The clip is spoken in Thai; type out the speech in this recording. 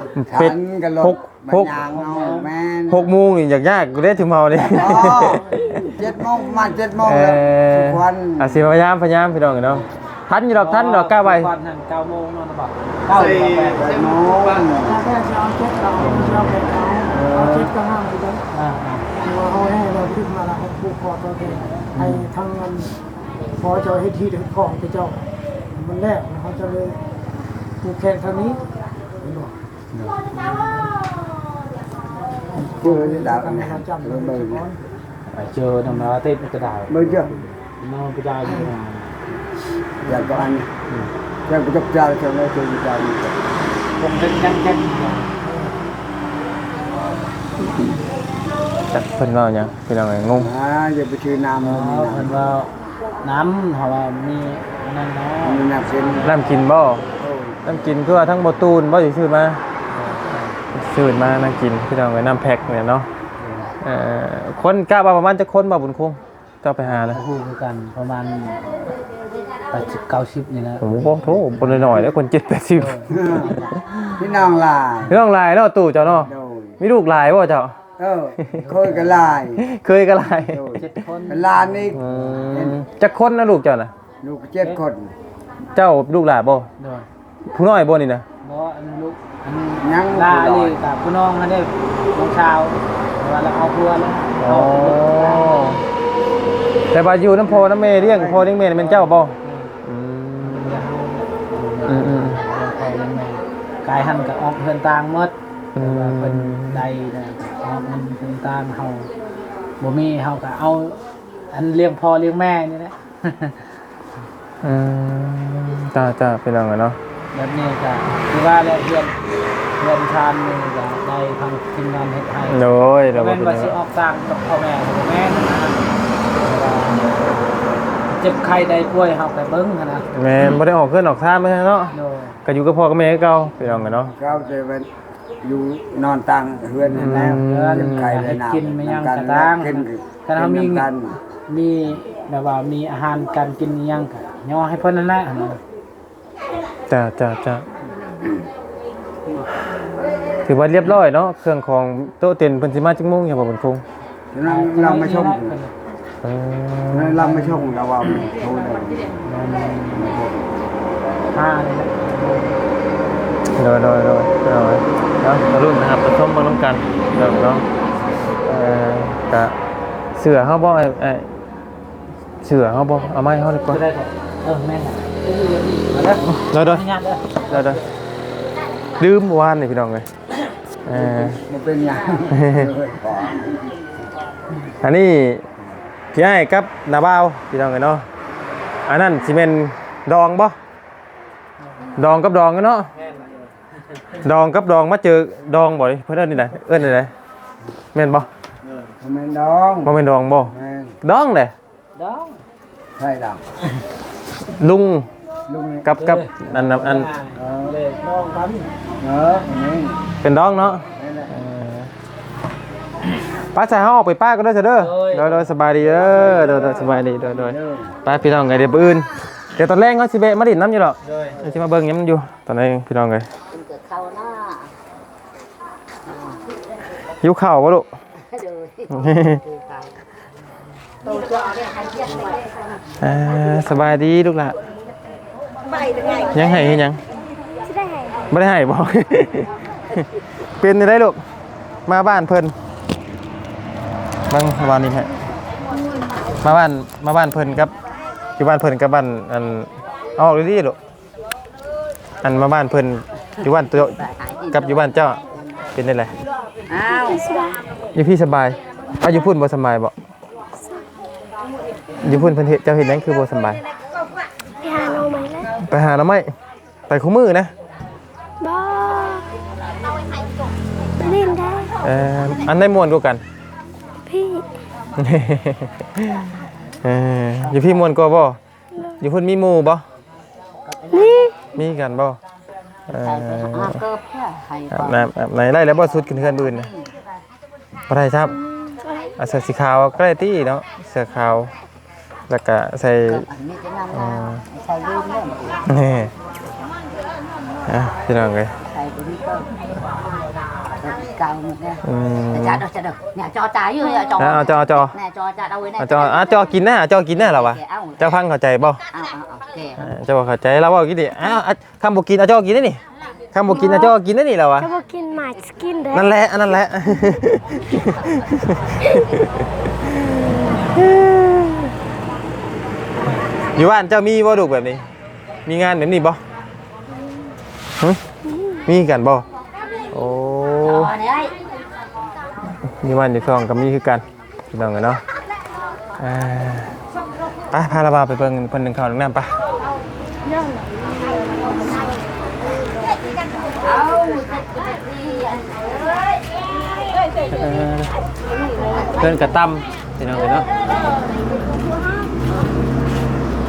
เป็ดฉันก็ลหดกมันหกยางเอาแม่นหกโมงนี่อยากยากกูได้ถึงเมาเลยอ๋อเจ็ดโมงมาเจ็ดโมงเอแล้วทุอกวันอะสิพยายามพยายามพี่น้องเนาะทันอยู่ดอกทันดอกกล้าไปก่อนหัน9โมงนอนบ่9หรือ xây 8แปด xây โม một ง bạn ถ้าแค่จะเอาเจ็ดเราจะเอาเป็นเอาเอาเจ็ดก็ห้ามไปจังอ่าว่าเขาให้เราขึ้นมาแล้วเขาผูกคอตัวเองให้ทั้งเงินพอจะให้ที่ถึงของไปเจ้า มันแรกเขาจะเลยผูกแขนทางนี้เจอที่ดาวกันนะเขาจำเบเลอยร์เบอร์ก่อนไปเจอนำมาติดกระดาษเบอร์เจ้านอนกระจายอยู่มาอยากก็อันอยากไปจับจ่ายเท่าไรเท่าไรผมเป็นยังแค่จักเพิ่นว่าหยังพี่น้องเอ้ยงงอ่าอย่าไปชื่อน้ำอ๋อมันเพิ่นว่า น้ำเฮาว่ามีนั่นเนาะมีน้ำเป็นน้ำกินบ่โอ้ยน้ำกินคือว่าทั้งบ่ตูนบ่สิซื้อมาซื้อมานั่งกินพี่น้องไว้น้ำแพ็คเนี่ยเนาะเอ่อคนกะว่าประมาณจะคนบ่บุญคงเจ้าไปหาเลยคู่คือกันประมาณแปดสิบเก้าสิบนี่นะผมบ่โทบ่น้อยๆแล้วคน7 80พี่น้องลายพี่น้องหลายเนาะตู่เจ้าเนาะโดยมีลูกหลายบ่เจ้า เออเคยกันลายเคยก็หลายโดยเจ็ดคนเป็นลานนี่อืมจักคนนะลูกเจ้าน่ะ ลูกเจ็ดคนเจ้าลูกหลานบ่โดยผู้น้อยบ่นี่นะบ่อันลูกอันยังลาเลยกับพี่น้องอันนี้น้องชาวเวลาเราเอาพัวแล้วอ๋อแต่ว่าอยู่น้ำพอน้ำแม่เลี้ยงพอเลี้ยงแม่นี่เป็นเจ้าบ่อืม อืมอืมกายหันกับออกเพื่อนต่างหมด อืมว่าเพิ่นใดนะออกเงินเพื่อนต่างเฮาบ่มีเฮาก็เอา อันเลี้ยงพ่อเลี้ยงแม่นี่แหละ อืมจ้าจ้าเป็นยังไงเนาะแบบนี้ก็คือว่าแล้วเพื่อนเพื่อนชานนี่ก็ได้ทางทีมงานเฮ็ดให้โอ้ยเราแม่บ่นเป็นว่าหยังสิออกต่างกับพ่อแม่กับแม่นนะเจ็บไข้ได้ป่วยเฮาไปเบิ่งหั้นนะแม่บ่ได้ออกเคลื่อนออกท่าไม่ใช่เนาะโดยก็อยู่กับพ่อกับแม่คือเก่าเป็นยังไงเนาะ เขาจะเป็น อยู่นอนตังเฮือนนั่นแล้วอืมเจ็บไข้เลยนะกินไม่ยังกักระตังกินถ้าเรามีกินกันมีแบบว่ามีอาหารการกินอิหยังก็ย่อให้เพิ่นนั่นแหละหั่นนะจ้าจ้าจ้าถือว่าเรียบร้อยเนาะเครื่องของโต๊ะเต็นเพิ่นสิมาจักโมงอย่าบ่บุญคงเราเราไม่ชมเออเราไม่ชมเราว่าโทษเลยห้าเลยนะ โดยโดยโดยโดยเนาะมารุ่นนะครับประชมมาร่วมกันเนาะเนาะเอ่อกะเสือเฮาบ่ไอ้ไอ้เสือเฮาบ่เอาไม้เฮาดีกว่า จะได้ก่อนเออแม่นะเอาเด้อดยโดยทำงานเด้อโดยโดยลืมเมื่อวานนี่พี่น้องเอ้ยเอ่อ มันเป็นอย่างอันนี้พี่ไอ้กับนาบ่าวพี่น้องเอ้ยเนาะอันนั้นสิเป็นดองบ่ดองกับดองกันเนาะ ดองกับดองมาเจอดองบ่ดิเพิ่นเอิ้นนี่ไหนเอิ้นนี่ไหนแม่นบ่มันเป็นน้องบ่แม่นดองบ่แม่นดองเด้ดองใช่ดลุงำลุงนี่กับกับอันอันอันเออเลยดองกันเออนี่เป็นดองเนาะนี่แหละป้าใส่ห้าออกไปป้าก็ได้เถอะเด้อโดยโดยสบายดีเด้อโดยโดยสบายดีโดยโดยป้าพี่น้องไงเดี๋ยวปืนเดี๋ยวตอนแรกเขาสิเบะมาดินน้ำอยู่หรอกโดยเดี๋ยวสิมาเบิ่งย้ำอยู่ตอนนี้พี่น้องไง เกิดเขาหน้าหิวข้าววะลูกตัวจะเอาเนี่ยให้เยี่ยมเลยเอ่อสบายดีลูกหล่ะไปยังไงยังให้ยังจะได้ไงไม่ได้ให้บอก เป็นได้ลูก มาบ้านเพิ่นบางวันนี้ฮะมาบ้านมาบ้านเพิ่นกับอยู่บ้านเพิ่นกับบ้านอันเอาออกเลยดิลูกอันมาบ้านเพิ่น อยู่บ้านตัวกับอยู่บ้านเจ้าเป็นได้ไรอ้าวอยู่พี่สบายเอาอยู่พุ่นบ่สบายบ่อยู่พุ่นเพิ่นเฮ็ดเจ้าเฮ็ดหยังคือบ่สบาย ไปหาโนไหมนะไปหาแล้วไหมไปคู่มือนะบอเล่นได้เอ่ออันได้ม่วนกว่ากัน พี่เอออยู่พี่มวนกว่าบ่อยู่พุ่นมีหมู่บ่นี่มีกันบ่ เอออาเกิบแค่ให้อาบน้ำอาบไหนไล่แล้วบ่สุดขึ้นเฮือนอื่นนะบ่ได้ครับเอาเสื้อสีขาวกล้ที่เนาะเสื้อขาวแล้วก็ใส่อันนี้จะนำมาใส่ยืมเนี่ยนี่อะพี่น้องเอ้ยใส่ตัวนี้ก็ เก่าหมดเนี่ยอืมจะ được จะ được nhà cho trái rồi nhà cho อะเอาจอเอาจอ nè cho cha đâu เอาจออะจอกินนะจอกินนะเหรอวะเจ้าพังเข้าใจบ่ ao ao ao kìa เออเจ้าบ่เข้าใจเราเว้ากินดิอ้าวอะคำบ่กินเอาจอกินได้นี่คำบ่กินเอาจอกินได้นี่เหรอวะถ้าบอกกินหมาสกินเด้นั่นแหละอันนั่นแหละ อยู่บ้านเจ้ามีบ่ลูกแบบนี้ มีงานแบบนี้บ่หึมีกันบ่โอ้ Trời này ơi มีวันอยู่ซองกับมีคือกันพี่น้องกันเนาะไปพาเราบาวไปเบิ่งเพิ่นหนึ่งข้าวหนึ่งน้ำไปเออเพิ่นกระตั้มพี่น้องกันเนาะ